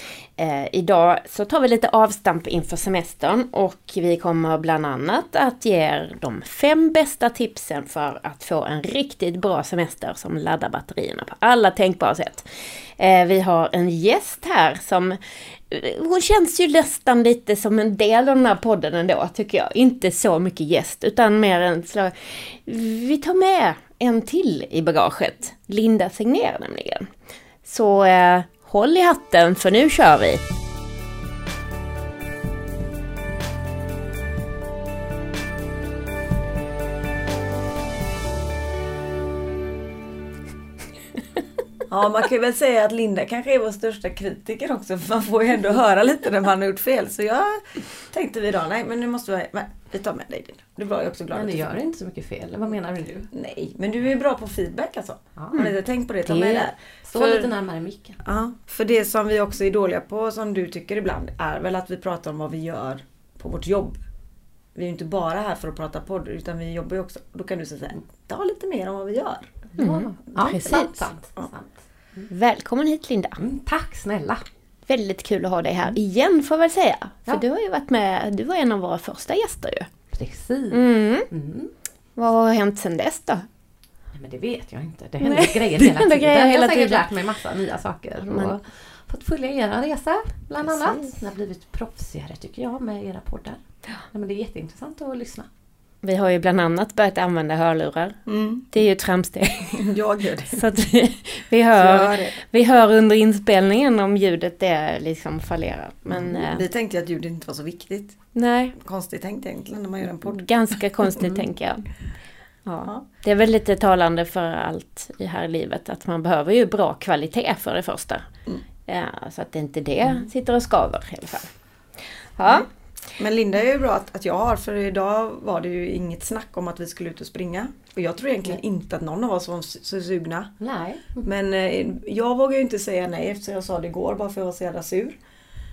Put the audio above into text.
Eh, idag så tar vi lite avstamp inför semestern och vi kommer bland annat att ge er de fem bästa tipsen för att få en riktigt bra semester som laddar batterierna på alla tänkbara sätt. Eh, vi har en gäst här som eh, hon känns ju nästan lite som en del av den här podden ändå, tycker jag. Inte så mycket gäst, utan mer en slag... Vi tar med en till i bagaget. Linda Tegnér nämligen. Så eh, håll i hatten, för nu kör vi! Ja, man kan väl säga att Linda kanske är vår största kritiker också. För man får ju ändå höra lite när man har gjort fel. Så jag tänkte vi då, nej men nu måste vi, vi tar med dig Linda. Du var ju också glad Men att det du gör inte så mycket fel. Vad menar du nu? Nej, men du är bra på feedback alltså. Ja. Har ni inte tänkt på det? Ta med Det- det. Stå För- lite närmare micken. Ja, för det som vi också är dåliga på, som du tycker ibland, är väl att vi pratar om vad vi gör på vårt jobb. Vi är ju inte bara här för att prata podd, utan vi jobbar ju också. Då kan du säga, ta lite mer om vad vi gör. Ja, ja precis. sant, sant, Ja. sant. Välkommen hit Linda! Mm, tack snälla! Väldigt kul att ha dig här igen får jag väl säga. För Ja. du har ju varit med, du var en av våra första gäster ju. Precis. Mm. Mm. Vad har hänt sedan dess då? Nej, men det vet jag inte. Det händer Nej, grejer hela tiden. grejer jag hela har säkert tiden. lärt mig massa nya saker. Men- Och fått följa era resa bland Precis. annat. Ni har blivit proffsigare tycker jag med era poddar. Nej, men det är jätteintressant att lyssna. Vi har ju bland annat börjat använda hörlurar. Mm. Det är ju ett framsteg. Jag gör det. Så att vi, vi, hör, vi hör under inspelningen om ljudet det liksom fallerar. Men eh, Vi tänkte att ljudet inte var så viktigt. nej, Konstigt tänkt egentligen när man gör en podd. ganska konstigt tänker jag. Ja. Ja. Det är väl lite talande för allt i här livet att man behöver ju bra kvalitet för det första. Mm. Ja, så att det inte det sitter och skaver i alla fall. Ja, Men Linda är ju bra att, att jag har, för idag var det ju inget snack om att vi skulle ut och springa. Och jag tror egentligen inte att någon av oss var så, sugna. Nej. Men eh, jag vågar ju inte säga nej eftersom jag sa det igår bara för att jag var så jävla sur.